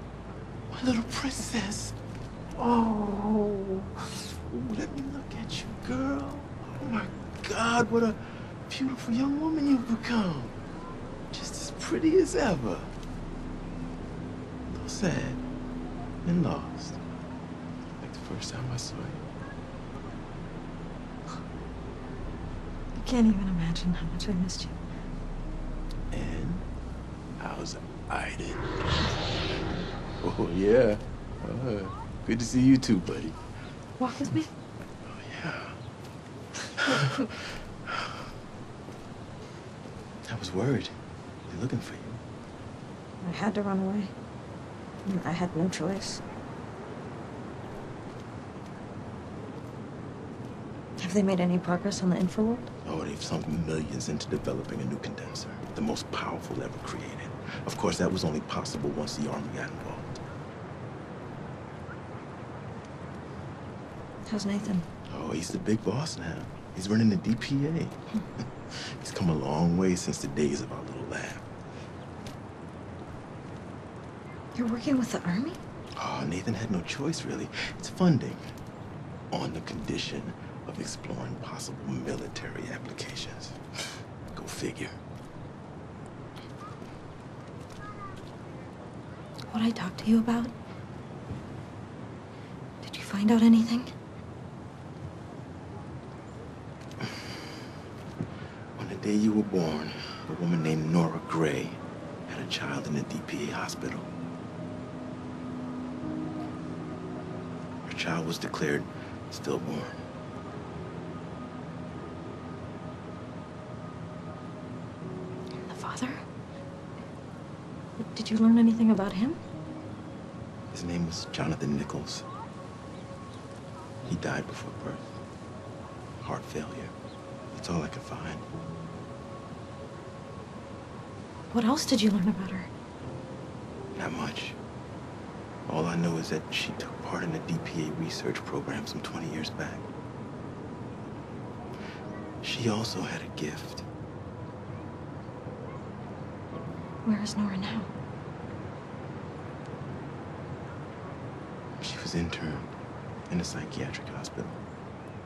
my little princess. Oh, let me look at you, girl. Oh my God, what a beautiful young woman you've become. Just as pretty as ever. Little sad and lost. Like the first time I saw you. I can't even imagine how much I missed you. And how's Aiden? Oh, yeah. Uh, good to see you too, buddy. Walk with me? Oh, yeah. I was worried. They're looking for you. I had to run away. I had no choice. Have they made any progress on the infraworld? Oh, they've sunk millions into developing a new condenser, the most powerful ever created. Of course, that was only possible once the Army got involved. How's Nathan? Oh, he's the big boss now. He's running the DPA. he's come a long way since the days of our little lab. You're working with the army? Oh, Nathan had no choice, really. It's funding. On the condition of exploring possible military applications. Go figure. What I talked to you about? Did you find out anything? On the day you were born, a woman named Nora Gray had a child in the DPA hospital. Her child was declared stillborn. The father? Did you learn anything about him? His name was Jonathan Nichols. He died before birth. Heart failure. That's all I could find. What else did you learn about her? Not much. All I know is that she took part in a DPA research program some 20 years back. She also had a gift. Where is Nora now? She was interned in a psychiatric hospital